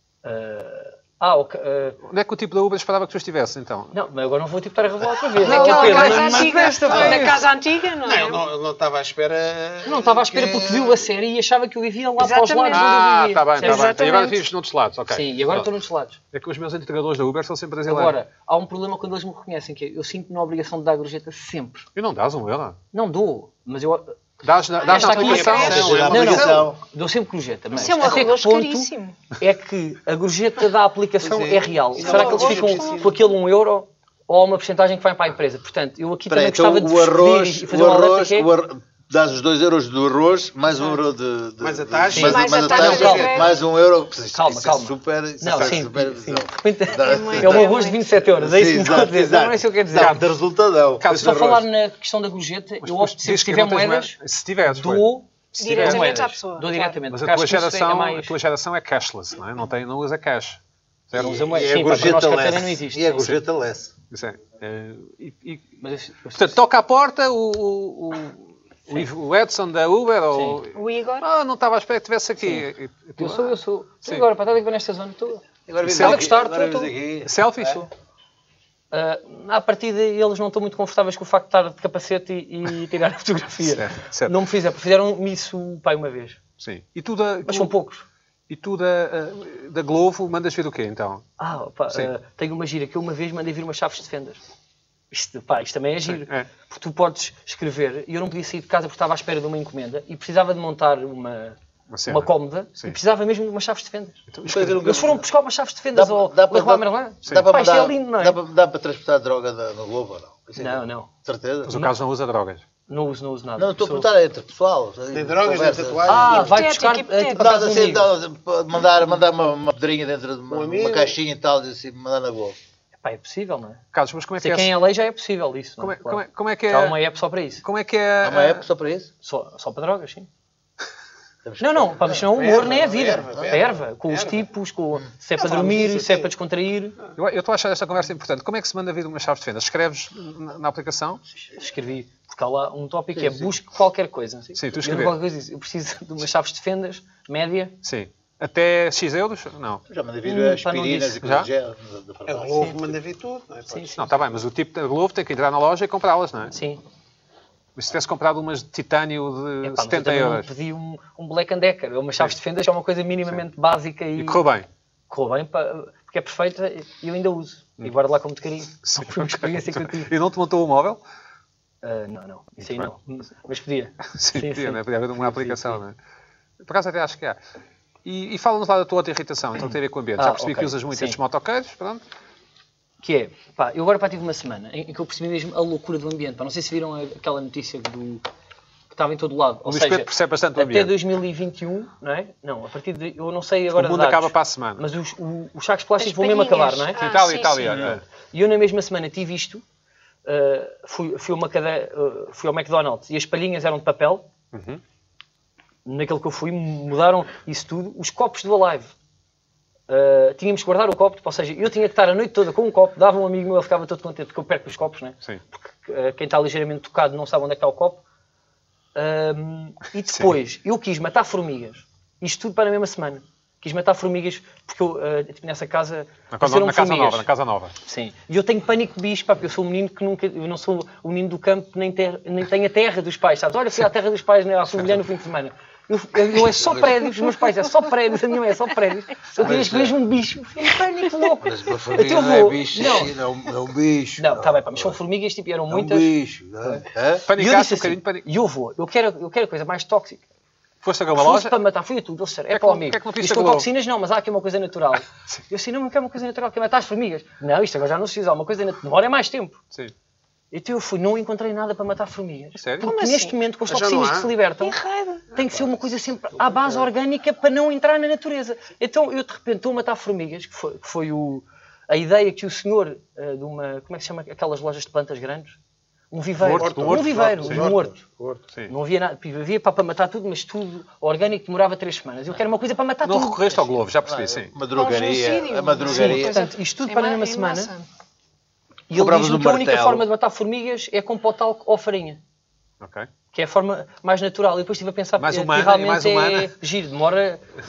Ah, ok. eh, Onde é que o tipo da Uber esperava que tu estivesses, então? Não, mas agora não vou tipo estar a revelar outra vez. é Naquela que é pena. casa Mas- antiga. na casa antiga, não é? Não, não, ele não estava à espera. Não estava à espera que- porque viu a série e achava que eu vivia lá para os Exatamente. lados Ah, onde eu vivia. tá está bem, está Percebes? bem. E agora Exatamente. vives noutros lados, ok. Sim, e agora estou Pronto. nos lados. É que os meus entregadores da Uber são sempre brasileiros. Agora, há um problema quando eles me reconhecem, que é eu sinto-me na obrigação de dar gorjeta sempre. E não dás um euro? não dou, mas eu... Dás na, dás na Esta aqui é aplicação? Sim. essa. é uma não, não, obrigação. dou sempre gorjeta, mas Isso é um até que arroz ponto caríssimo. é que a gorjeta da aplicação Pois é. é. real? Isso é Será um que eles arroz ficam caríssimo. com aquele 1 um euro ou há uma porcentagem que vai para a empresa? Portanto, eu aqui Espera aí, então também gostava de o vos pedir arroz, e fazer o uma alerta arroz, que é... o arro- dás os 2 euros do arroz, mais um euro de... de- Mais a de- taxa. mais, Mais mais a a taxa, taxa, calma. mais um euro. Isso- Calma, isso calma. É super, isso Não, é sim, super sim. não. De repente, Dá- é um arroz de muito. 27 euros, é isso que me estão a Exato, dizer. exato. Não é isso que eu quero dizer. Não, de resultadão. Cabo Só de falar arroz. na questão da gorjeta, eu Mas opto sempre diz se que tiver não tens moedas, moedas. Se tiveres, foi. dou Se tiver Diretamente moedas. à pessoa. Dou diretamente. Mas porque a tua, acho que isso é geração, mais- a tua geração é cashless, não é? Não, tem, não usa cash. E- Zero. Usa moeda. E Sim, pá, a para nós gorjeta carteira less. não existe. E Sim, a sim. gorjeta less. Isso é. Eh, e- e- Mas eu- eu- portanto, toca à porta o, o, o- o, Ivo- o Edson da Uber ou... O Igor. Ah, não estava à espera que estivesse aqui. E- e tu, Eu sou, eu sou. Sim. Agora, para estar a ver nesta zona toda. é Agora vimos aqui- agora estou. vimos ah, Selfies? É. Ah, à partida, eles não estão muito confortáveis com o facto de estar de capacete e, e tirar a fotografia. Certo, certo. Não me fizeram. Fizeram-me isso, pai, uma vez. Sim. E tu da, Mas um são poucos. e tu da, ah, da Glovo mandas vir o quê, então? Ah, pá, Sim. ah, tenho uma gira que eu uma vez mandei vir umas chaves de fendas. Isto, pá, isto também é giro. é. Porque tu podes escrever, e eu não podia sair de casa porque estava à espera de uma encomenda e precisava de montar uma, Uma cena. uma cómoda Sim. Então, e precisava mesmo de umas chaves de fendas. Eles Eles foram buscar umas chaves de fendas ao Leroy Merlin. Dá para Pá, isto é mandar- lindo, não é? Dá para, dá para transportar droga da- no Globo ou não? Isso é Não, que- não. Certeza? Mas o Carlos não usa drogas. Não uso, não uso nada. Não, estou a Sou- perguntar é entre pessoal. Tem drogas, conversa. tem tatuagens. Ah, vai Hipotético, buscar. hipotético. eh, para Dá, casa de um assim, amigo. dá- mandar, mandar uma, uma pedrinha dentro de uma, Um uma amigo. caixinha e tal, e assim, mandar na Globo. Pá, é possível, não é? Carlos, mas como é que Sei é, quem é lei já é possível isso. como não é, como é, Claro. como é que é, Já há uma app só para isso. como é que é, Há uma app só para isso? Só, só para drogas, sim. Temos Não, que- não, para isto não é humor, nem é vida. erva, A erva, erva, com os tipos, com se é para dormir, se é para descontrair. Eu eu estou a achar esta conversa importante. Como é que se manda vir uma chave de fenda? Escreves na, na aplicação? Escrevi, porque há lá um tópico que é busque qualquer coisa. Sim, tu Eu escreveste. qualquer coisa disse, eu preciso de umas chaves de fendas, média. Sim. Até X euros? Não. Já mandei vir Hum, as pá, não aspirinas disse. e coisas Já? do género, da- da É farmácia. Globo, manda vir tudo. não é? Sim, sim. Não, está bem, mas o tipo da Globo tem que entrar na loja e comprá-las, não é? Sim. Mas se tivesse comprado umas de titânio de Epá, mas eu 70 também não euros pedi um, um Black and Decker. Umas chaves de fendas é uma coisa minimamente básica e, e correu bem. correu bem, pá, porque é perfeita e eu ainda uso. Hum. E guardo lá com muito carinho. Só por uma experiência que eu tive. E não te montou o móvel? Ah, não, não. Isso aí bem. não. Mas podia. Sim, Sim, podia, sim. né? Podia haver uma aplicação, não é? Por acaso até acho que há. E, e fala-nos lá da tua outra irritação, então que tem a ver com o ambiente. Já Ah, percebi ok. que usas muito Sim. estes motoqueiros, pronto. Que é, pá, eu agora pá, tive uma semana em, em que eu percebi mesmo a loucura do ambiente. Pá, não sei se viram a- aquela notícia do, que estava em todo lado. O Ou Luís seja, Pedro percebe bastante o até ambiente. 2021, não é? Não, a partir de. Eu não sei agora. O mundo dados, acaba para a semana. Mas os, o- os sacos plásticos As vão mesmo acabar, não palhinhas. é? Ah, Itália, sim, Itália. sim. é. E eu na mesma semana tive isto, uh, fui, fui, a uma cade- uh, fui ao McDonald's e as palhinhas eram de papel, Uhum. naquele que eu fui mudaram isso tudo, os copos do Alive. Uh, tínhamos que guardar o copo, tipo, ou seja, eu tinha que estar a noite toda com um copo, dava um amigo meu, ele ficava todo contente, porque eu perco os copos, né? Sim. Porque uh, quem está ligeiramente tocado não sabe onde é que está o copo. Um, e depois, eu quis matar formigas, isto tudo para a mesma semana. Quis matar formigas, porque eu, uh, tipo, nessa casa, Na, casa, apareceram na casa formigas. nova, na casa nova. Sim. E eu tenho pânico de bicho, pá, porque eu sou um menino que nunca. Eu não sou o menino do campo, nem, ter, nem tenho a terra dos pais, sabes? Olha, fui à terra dos pais, né? à sua mulher no fim de semana. Eu, eu, eu é só prédios, os meus pais é só prédios, a minha mãe é só prédios. Eu tinha que vejo um bicho, fico em pânico louco. Mas uma Eu te formiga não vou- é bicho, não. é um, é um bicho. Não, tá bem, pá, mas são formigas, tipo, e eram É um muitas. bicho. não é? Hã? E eu Panicaste disse um bocadinho, assim, panic... e eu vou, eu quero, eu quero a coisa mais tóxica. Foste a Se uma fosse loja? para matar, fui a tudo, eles disseram, Porquê que é para o não- amigo. porquê que não pediste Isto a com Globo? toxinas não, mas há aqui uma coisa natural. Eu assim, não, não quero uma coisa natural, quero matar as formigas. Não, isto agora já não se usa, há uma coisa natural, demora é mais tempo. Sim. Então eu fui, não encontrei nada para matar formigas. Sério? Porque Como assim? neste momento, com as Mas já não toxinas há? que se libertam, Que raiva. tem que ser uma coisa sempre à base orgânica para não entrar na natureza. Então eu de repente estou a matar formigas, que foi, que foi o- a ideia que o senhor eh, de uma. Como é que se chama aquelas lojas de plantas grandes? Um viveiro. Horto, um horto, viveiro, horto, sim. um horto. Sim. Não havia nada, havia pá, para matar tudo, mas tudo orgânico demorava três semanas. Eu quero uma coisa para matar Não tudo. recorreste ao Globo, já percebi, sim. Madrugaria. A Sim, madrugaria. portanto, isto tudo para a mesma semana. E ele Compravas diz-me um que a única martelo. forma de matar formigas é com pó talco ou farinha. Ok. Que é a forma mais natural. E depois estive a pensar Mais eh, humana, que realmente mais é humana. giro, demora